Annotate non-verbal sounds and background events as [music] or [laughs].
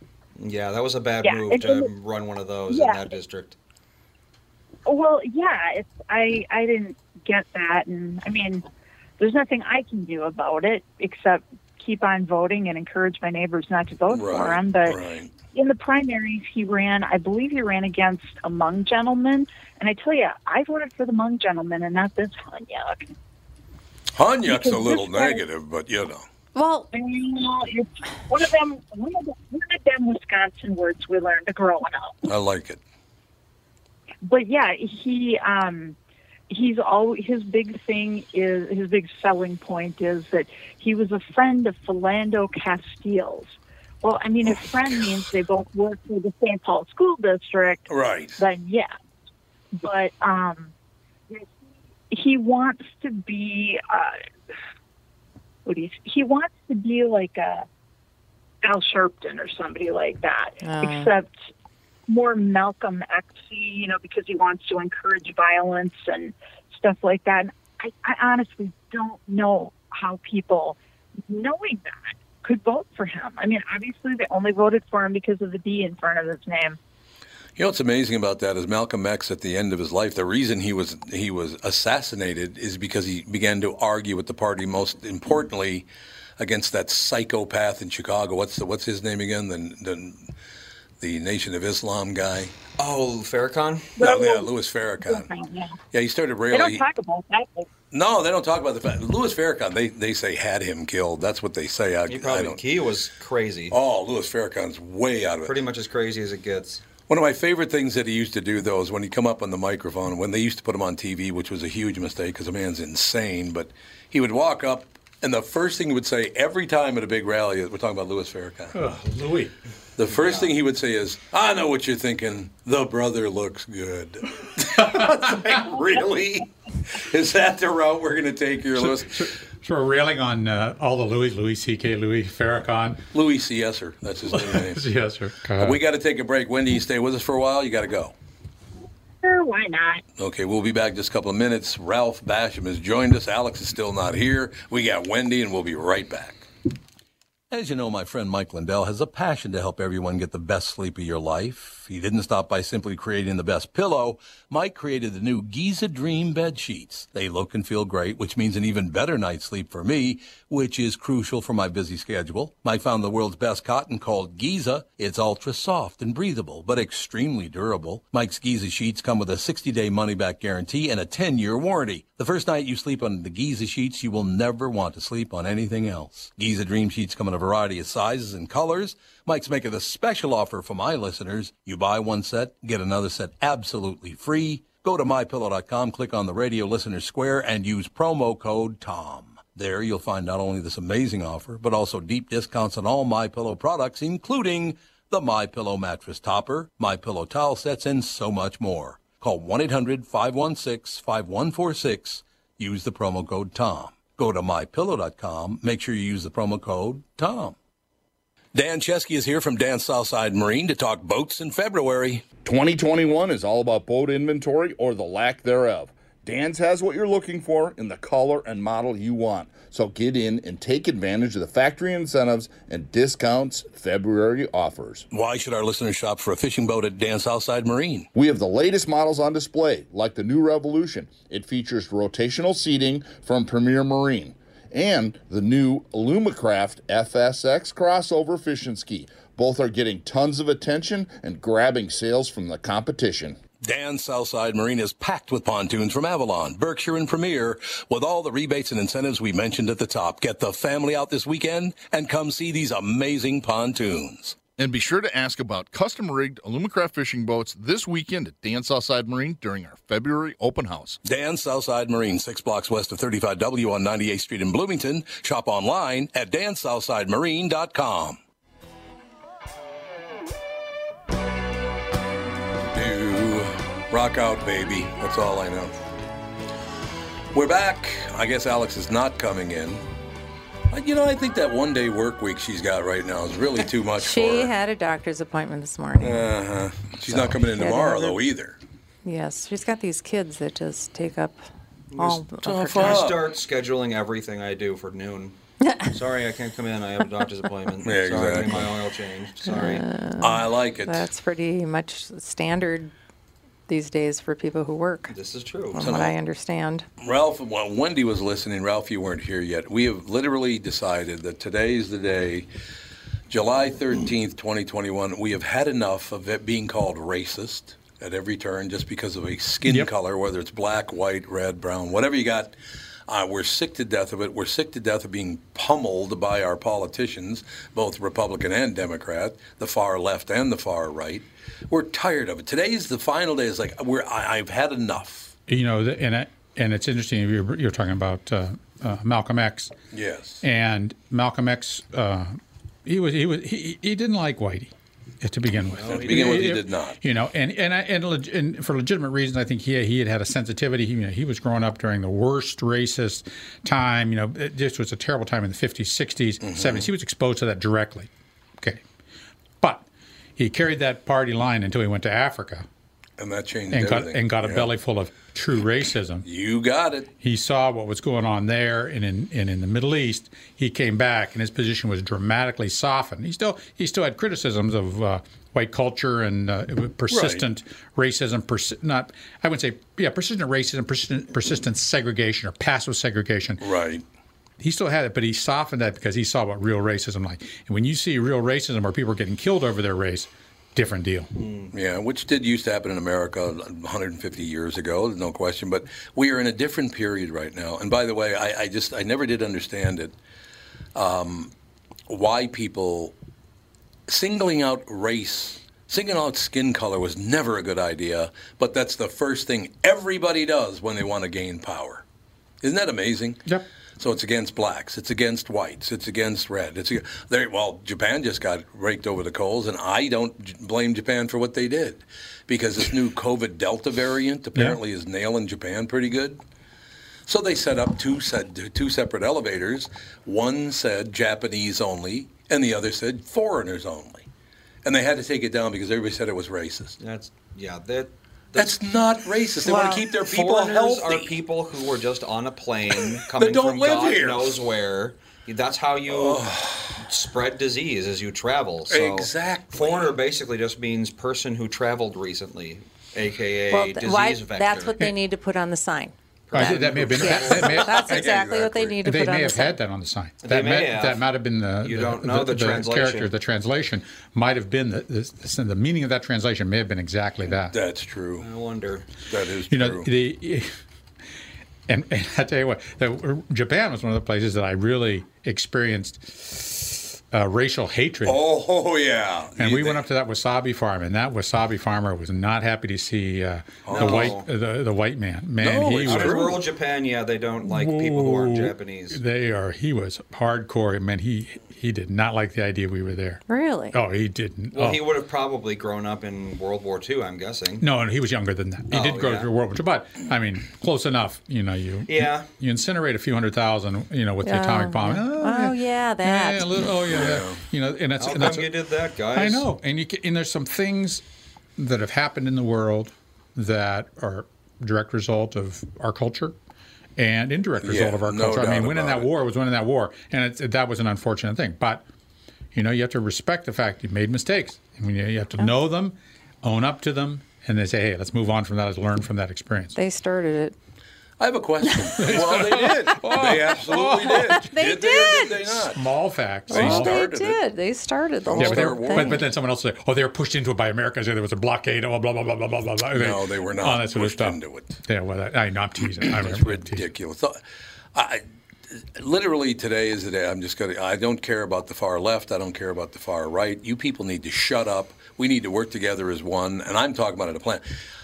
Yeah, that was a bad Yeah, move it's to in run one of those Yeah. in that district. Well, yeah, it's, I I didn't get that, and I mean, there's nothing I can do about it except keep on voting and encourage my neighbors not to vote for right. him. But right. in the primaries, he ran. I believe he ran against a Hmong gentleman, and I tell you, I voted for the Hmong gentleman and not this Hanyuk. Hanyuk's a Because little this guy- negative, but you know. Well, Well, it's one of them. One of, the, one of them Wisconsin words we learned growing up. I like it. but yeah, he um, he's all his big thing is his big selling point is that he was a friend of Philando Castiles. Well, I mean, if friend means they both work for the St. Paul School District, Right. then yeah. But um, he wants to be uh, what do you, he wants to be like a Al Sharpton or somebody like that, Oh. except more Malcolm X, you know, because he wants to encourage violence and stuff like that. And I, I honestly don't know how people, knowing that, could vote for him. I mean, obviously they only voted for him because of the D in front of his name. You know what's amazing about that is Malcolm X at the end of his life, the reason he was he was assassinated is because he began to argue with the party most importantly against that psychopath in Chicago. What's the, what's his name again? The, the the Nation of Islam guy. Oh, Farrakhan. No, yeah, Louis Farrakhan. Yeah. Yeah, he started They railing. don't talk about that. but no, they don't talk about the fact. Louis Farrakhan. They they say had him killed. That's what they say. I, He I probably don't. he was crazy. Oh, Louis Farrakhan's way out of it. Pretty much as crazy as it gets. One of my favorite things that he used to do, though, is when he'd come up on the microphone, when they used to put him on TV, which was a huge mistake because the man's insane, but he would walk up, and the first thing he would say every time at a big rally, we're talking about Louis Farrakhan, Oh, Louis. the first thing he would say is, I know what you're thinking, the brother looks good. [laughs] It's like, really? Is that the route we're going to take here, Louis? So we're railing on uh, all the Louis, Louis C.K., Louis Farrakhan. [laughs] Louis C.S.er, that's his new name. Yes, sir. We got to take a break. Wendy, you stay with us for a while, you got to go. Sure, why not? Okay, we'll be back just a couple of minutes. Ralph Basham has joined us. Alex is still not here. We got Wendy, and we'll be right back. As you know, my friend Mike Lindell has a passion to help everyone get the best sleep of your life. He didn't stop by simply creating the best pillow. Mike created the new Giza Dream bed sheets. They look and feel great, which means an even better night's sleep for me, which is crucial for my busy schedule. Mike found the world's best cotton called Giza. It's ultra soft and breathable, but extremely durable. Mike's Giza sheets come with a 60-day money-back guarantee and a 10-year warranty. The first night you sleep on the Giza sheets, you will never want to sleep on anything else. Giza Dream Sheets come in a variety of sizes and colors. Mike's making a special offer for my listeners. You buy one set, get another set absolutely free. Go to mypillow.com, click on the radio listener square, and use promo code TOM. There you'll find not only this amazing offer, but also deep discounts on all My Pillow products, including the My Pillow mattress topper, My Pillow towel sets, and so much more. Call 1-800-516-5146. Use the promo code TOM. Go to mypillow.com. Make sure you use the promo code TOM. Dan Chesky is here from Dan Southside Marine to talk boats in February. 2021 is all about boat inventory or the lack thereof. Dan's has what you're looking for in the color and model you want. So get in and take advantage of the factory incentives and discounts February offers. Why should our listeners shop for a fishing boat at Dan Southside Marine? We have the latest models on display, like the new Revolution. It features rotational seating from Premier Marine and the new Alumacraft FSX crossover fishing ski. Both are getting tons of attention and grabbing sales from the competition. Dan Southside Marine is packed with pontoons from Avalon, Berkshire, and Premier. With all the rebates and incentives we mentioned at the top, get the family out this weekend and come see these amazing pontoons. And be sure to ask about custom rigged Alumacraft fishing boats this weekend at Dan Southside Marine during our February open house. Dan Southside Marine, six blocks west of 35W on 98th Street in Bloomington. Shop online at dansouthsidemarine.com. Do rock out, baby. That's all I know. We're back. I guess Alex is not coming in. I- You know, I think that one day work week she's got right now is really too much for [laughs] She her. had a doctor's appointment this morning. uh-huh. She's not coming in Yeah, tomorrow, another- though, either. Yes, she's got these kids that just take up all of tough her up. I time. start scheduling everything I do for [laughs] noon. Sorry, I can't come in. I have a doctor's appointment. Yeah, Sorry, I need exactly. Uh, my oil changed. Sorry. Oh, I like it. That's pretty much standard these days for people who work, this is true. from what I understand. Ralph, while Wendy was listening, Ralph, you weren't here yet. We have literally decided that today's the day, July 13th, 2021. We have had enough of it being called racist at every turn just because of a skin color, whether it's black, white, red, brown, whatever you got. Uh, we're sick to death of it. We're sick to death of being pummeled by our politicians, both Republican and Democrat, the far left and the far right. We're tired of it. Today's the final day. It's like we're, I, I've had enough. You know, the- and I, and it's interesting. You're, you're talking about uh, uh, Malcolm X, Yes. and Malcolm X, uh, he was he was he, he didn't like Whitey to begin with. To begin with, he did not. You know, and and I, and, leg, and for legitimate reasons, I think he he had had a sensitivity. He, you know, he was growing up during the worst racist time. You know, it just was a terrible time in the 50s, 60s, 70s. He was exposed to that directly. Okay. But he carried that party line until he went to Africa And that changed and got, everything. and got a Yeah. belly full of true racism. You got it. He saw what was going on there and in, and in the Middle East. He came back and his position was dramatically softened. He still he still had criticisms of uh, white culture and uh, persistent racism, persi- not I would say yeah persistent racism, persistent, persistent segregation or passive segregation Right. he still had it, but he softened that because he saw what real racism like. And when you see real racism where people are getting killed over their race, different deal. Yeah, which did used to happen in America 150 years ago, there's no question. But we are in a different period right now. And by the way, I, I just I never did understand it um, why people singling out race, singling out skin color was never a good idea. But that's the first thing everybody does when they want to gain power. Isn't that amazing? Yep. So it's against blacks, it's against whites, it's against red. It's ag- they, well, Japan just got raked over the coals, and I don't j- blame Japan for what they did, because this new COVID Delta variant apparently is nailing Japan pretty good. So they set up two said two separate elevators. One said Japanese only, and the other said foreigners only, and they had to take it down because everybody said it was racist. That's yeah. That that's not racist. They want to keep their people foreigners healthy. are people who were just on a [laughs] plane coming don't from live God here. knows where. That's how you spread disease as you travel. So Exactly. Foreigner basically just means person who traveled recently, aka Well, th- disease why, vector. that's what [laughs] they need to put on the sign. Right, that, may have been Yes, that may have- that's exactly what they need to they put on may the have sign. had that on the sign. They That may might, have. that might have been the You don't know the translation. character. The translation might have been the, the, the meaning of that translation may have been exactly that. That's true. I wonder. That is you know true. the [laughs] and, and I tell you what, the, Japan was one of the places that I really experienced uh, racial hatred. oh yeah. And You we went think- up to that wasabi farm, and that wasabi farmer was not happy to see uh, the No. white the, the white man. Man, No, he it's was Out in true. rural Japan, yeah, they don't like people who aren't Japanese. They are. He was hardcore. I mean, he he did not like the idea we were there. Really? Oh, he didn't. Well, oh. he would have probably grown up in World War II, I'm guessing. no, and he was younger than that. He Oh, did grow yeah. through World War II, but I mean, close enough. You know, you Yeah. you incinerate a few hundred thousand. You know, with the Yeah. atomic bomb. Oh, yeah, that. Yeah, a little- oh yeah, yeah. You know, and that's How and that's come you did that, guys? I know, and you ca and there's some things that have happened in the world that are direct result of our culture and indirect result Yeah, of our no culture. I mean, doubt winning about that it. war was winning that war, and it, that was an unfortunate thing. But you know, you have to respect the fact you made mistakes. I mean, you you have to know them, own up to them, and then say, "Hey, let's move on from that. Let's learn from that experience." They started it. I have a [laughs] question. well, they did. They Oh. absolutely did. They They, or did. did they not? Small facts. They small Well, Oh, they started it. did. They started the Yeah, whole Yeah, but, they Star were, thing. Wars. but, but then someone else said, "Oh, they were pushed into it by Americans. There was a blockade. Oh, blah blah blah blah blah blah." blah. No, they were not All that sort of pushed stuff. into it. Yeah, well, that, I know I'm teasing. I It's remember I'm teasing. ridiculous. So, I, literally today is the day. I'm just gonna. I don't care about the far left. I don't care about the far right. You people need to shut up. We need to work together as one. And I'm talking about it, a plan.